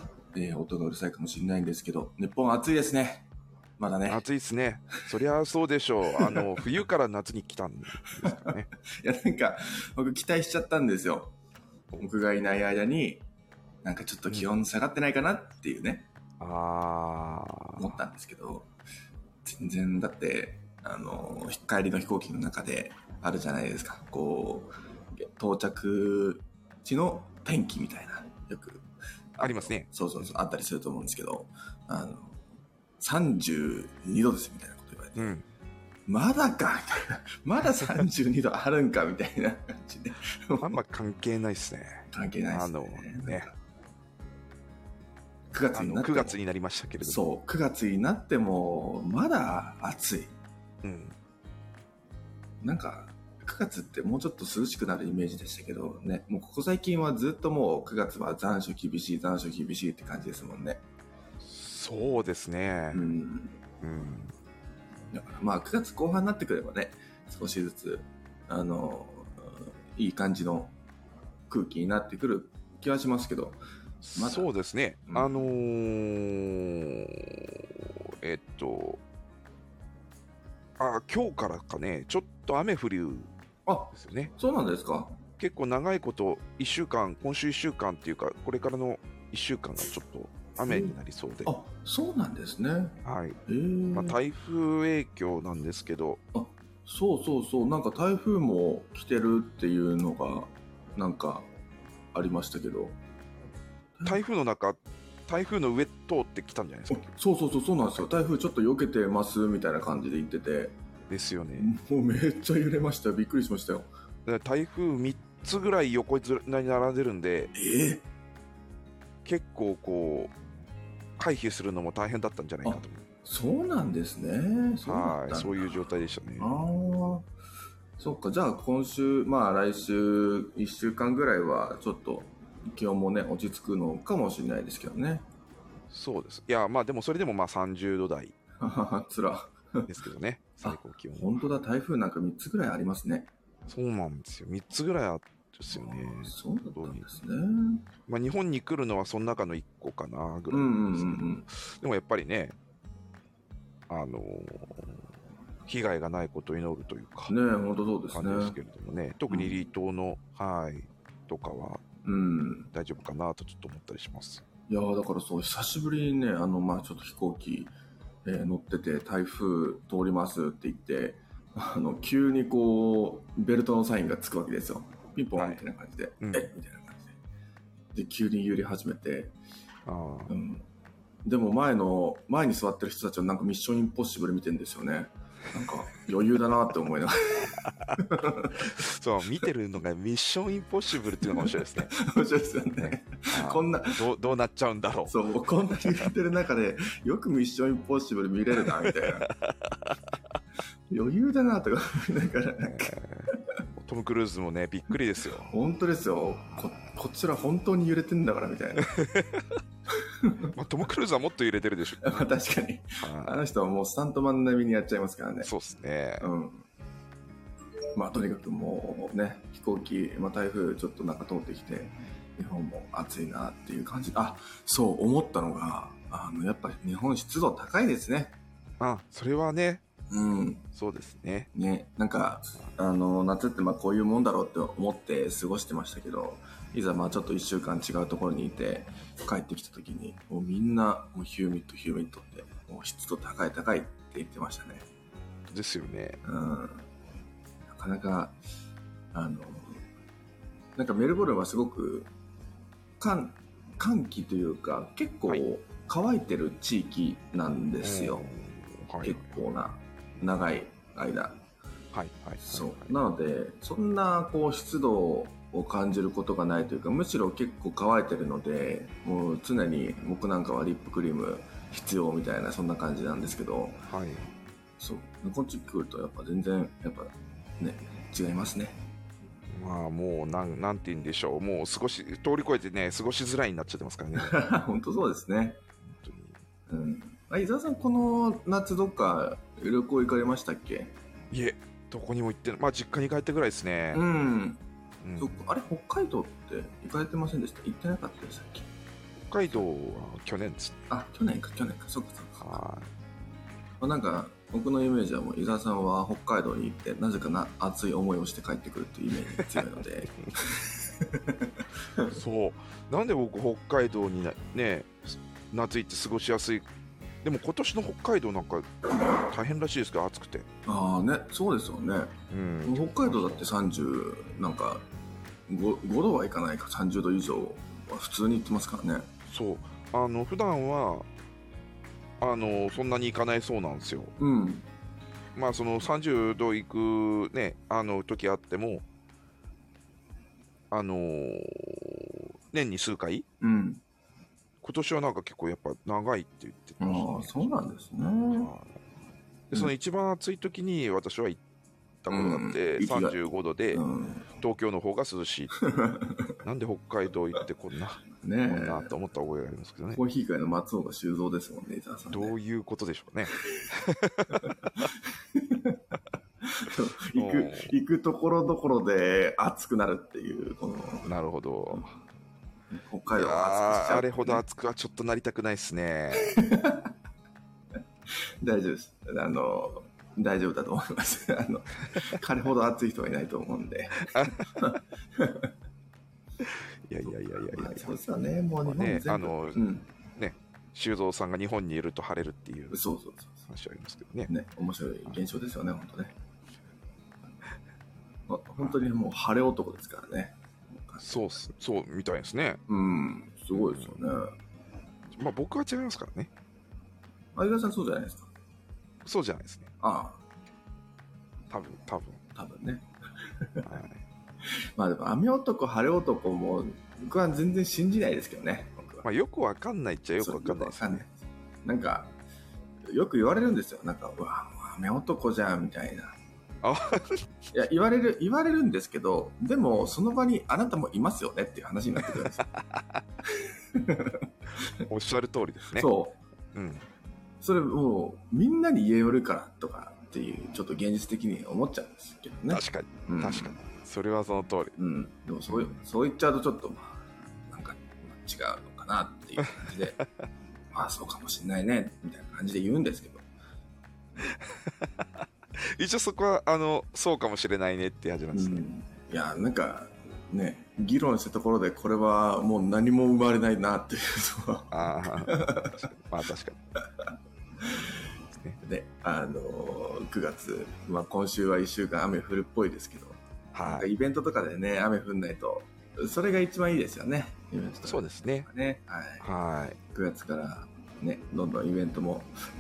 えー、音がうるさいかもしれないんですけど、日本暑いですね。まだね。暑いですね。そりゃそうでしょう。あの、冬から夏に来たんですかね。いや、なんか、僕期待しちゃったんですよ。僕がいない間に、なんかちょっと気温下がってないかなっていうね、あ思ったんですけど、全然だって、あの、帰りの飛行機の中であるじゃないですか。こう、到着地の天気みたいな、よく。ありますね。そうそうそう、あったりすると思うんですけど、あの、32度ですみたいなこと言われてー。う、ん。まだかみたいな。まだ32度あるんかみたいな 感じで。あんま関係ないですね。関係ないですね。あのね9月あにのなって9も月になりましたけれども。そう、9月になっても、まだ暑い。うん。なんか、9月ってもうちょっと涼しくなるイメージでしたけどね、もうここ最近はずっともう9月は残暑厳しい、残暑厳しいって感じですもんね。そうですねう。ん。うん。だからまあ9月後半になってくればね、少しずつ、あの、いい感じの空気になってくる気はしますけど、まだそうですね、うんあのーえっと、あ今日からかね、ちょっと雨降るんあ、ですよね、そうなんですか結構長いこと、1週間、今週1週間っていうか、これからの1週間がちょっと雨になりそうで、あ、そうなんですね。はいえーまあ、台風影響なんですけど、そうそうそう、なんか台風も来てるっていうのが、なんかありましたけど。台風の中、台風の上通ってきたんじゃないですか、そうそうそう、そうなんですよ。台風ちょっと避けてますみたいな感じで言ってて、ですよね、もうめっちゃ揺れましたよ。びっくりしましたよ。だから台風3つぐらい横ずらに並んでるんで、ええ結構こう、回避するのも大変だったんじゃないかと思う。そうなんですね。そうだはったい、んだそういう状態でしたね。ああ、そっか、じゃあ今週、まあ来週、1週間ぐらいは、ちょっと気温もね、落ち着くのかもしれないですけどね。そうです。いや、まあでもそれでもまあ30度台ははは、つら。ですけ どね、最高気温。本当だ、台風なんか3つぐらいありますね。そうなんですよ。3つぐらいあったんですよね。そうだったんですね。まあ日本に来るのはその中の1個かなぐうらんい。うんうんうん。でもやっぱりね、あのー被害がないことを祈るというか、ねえ、本当そうです感じですけね。れどもね、特に離島の、はい、とかはうん。大丈夫かなとちょっと思ったりします。いやーだからそう、久しぶりにね、あの、まあちょっと飛行機、えー乗ってて、台風通りますって言って、あの、急にこう、ベルトのサインがつくわけですよ。ピンポンみたいな感じで、うんえみたいな感じで。で、急に揺れ始めて、あーうん。でも前の、前に座ってる人たちはなんかミッションインポッシブル見てんですよね。なんか余裕だなって思いながら そう、見てるのがミッションインポッシブルっていうのが面白いですね。面白いですよね ね。あーこんな、どうどうなっちゃうんだろう。そう、こんなに言ってる中で、よくミッションインポッシブル見れるな、みたいな。余裕だな、とか思いながら、なんかトム・クルーズもね、びっくりですよ。本当ですよ。こ、こちら本当に揺れてんだから、みたいな。まあ、トム・クルーズはもっと入れてるでしょ。まあ確かに。あの人はもうスタントマン並みにやっちゃいますからね。そうですね。うん。まあ、とにかくもうね、飛行機、まあ、台風ちょっとなんか通ってきて、日本も暑いなっていう感じ。あ、そう思ったのが、あの、やっぱり日本湿度高いですね。あ、それはね、うん。そうですね。ね、なんか、あの、夏ってまあこういうもんだろうって思って過ごしてましたけど、いざまあちょっと一週間違うところにいて、帰ってきた時に、もうみんな、もうヒューミット、ヒューミットって、もう湿度高い高いって言ってましたね。ですよね。うん。なかなか、あの、なんかメルボルンはすごく、寒、寒気というか、結構はい乾いてる地域なんですよ。うん。はい結構な、長い間。はいはい。そう。なので、そんな、こう、湿度を感じることがないというか、むしろ結構乾いてるので、もう常に僕なんかはリップクリーム必要みたいな、そんな感じなんですけど、はい。はいそう。こっち来ると、やっぱ全然、やっぱ、ね、違いますね。 まあもうなん、なんて言うんでしょう。もう少し、通り越えてね、過ごしづらいになっちゃってますから ね。本本当そうですね。当にうん。あ伊沢さん、この夏どっか旅行行かれましたっけいえ、どこにも行ってない、まあ、実家に帰ってぐらいですね。うん。うんそっかあれ、北海道って行かれてませんでした行ってなかったでしたっけ北海道は去年ですね。あ、去年か、去年か、そっかそっか。はまあなんか、僕のイメージはもう伊沢さんは北海道に行って、なぜかな熱い思いをして帰ってくるっていうイメージが強いの で。いそう。なんで僕、北海道になね、夏行って過ごしやすい。でも今年の北海道なんか大変らしいですけど、暑くて。ああね、そうですよね。うん、北海道だって30、なんか5、5度はいかないか、30度以上は普通に行ってますからね。そう。あの、普段は、あの、そんなに行かないそうなんですよ。うん。まあその30度行くねあの時あってもあのー年に数回うん。今年はなんか結構やっぱ長いって言ってあたあ、そうなんですね。はいでその一番暑い時に私は行ったことがあって、うん息が35度でうん。東京の方が 涼しいなんで北海道行ってこんなこねんなえ。と思った覚えがありますけどねコーヒー界の松岡修造ですもんね、伊沢さんね、どういうことでしょうね行うんく、行くところどころで熱くなるっていう、この、なるほど北海道は熱くしあちゃうってーあれいうね、ほど暑くはちょっとなりたくないですね大丈夫です。あの、大丈夫だと思います。 あの、彼ほど熱い人はいないと思うんで。いやいやいやいやいまやあそうですよね、もう日本ね全部。あのうん。修造さんが日本にいると晴れるっていうそうそうそ話ありますけどねう。。ね、面白い現象ですよね、本当ね。まあ本当にもう晴れ男ですからね。そうっす、そうみたいですね。うん、すごいですよね。まあ僕は違いますからね。相川さんそうじゃないですか。そうじゃないですね。あ多分、多分。あ、多分ね。はい、 まあでも、雨男、晴れ男も、僕は全然信じないですけどね、僕は。まあよくわかんないっちゃよくわかんないですそうよくわかんないですなんか、よく言われるんですよ。なんか、うわ、雨男じゃん、みたいな。あいや、言われる、言われるんですけど、でも、その場にあなたもいますよねっていう話になってくるんですよ。おっしゃる通り ですね。そう。うん。それもう、みんなに言えよるからとかっていう、ちょっと現実的に思っちゃうんですけどね。確かに、うん確かに。それはその通り。うん、でもそういそう言っちゃうとちょっとまあなんか違うのかなっていう感じ でまあそうかもしれないねみたいな感じで言うんですけど一応そこは、あの、そうかもしれないねって話なんですね。いやなんかね議論したところでこれはもう何も生まれないなっていうの はああ、確かにまあ確かに。ねあのー9月、まあ、今週は1週間雨降るっぽいですけど、なんはかい。イベントとかでね雨降んないとそれが一番いいですよねイベントとかそうですね。ね、はい、はい。 9月からねどんどんイベントも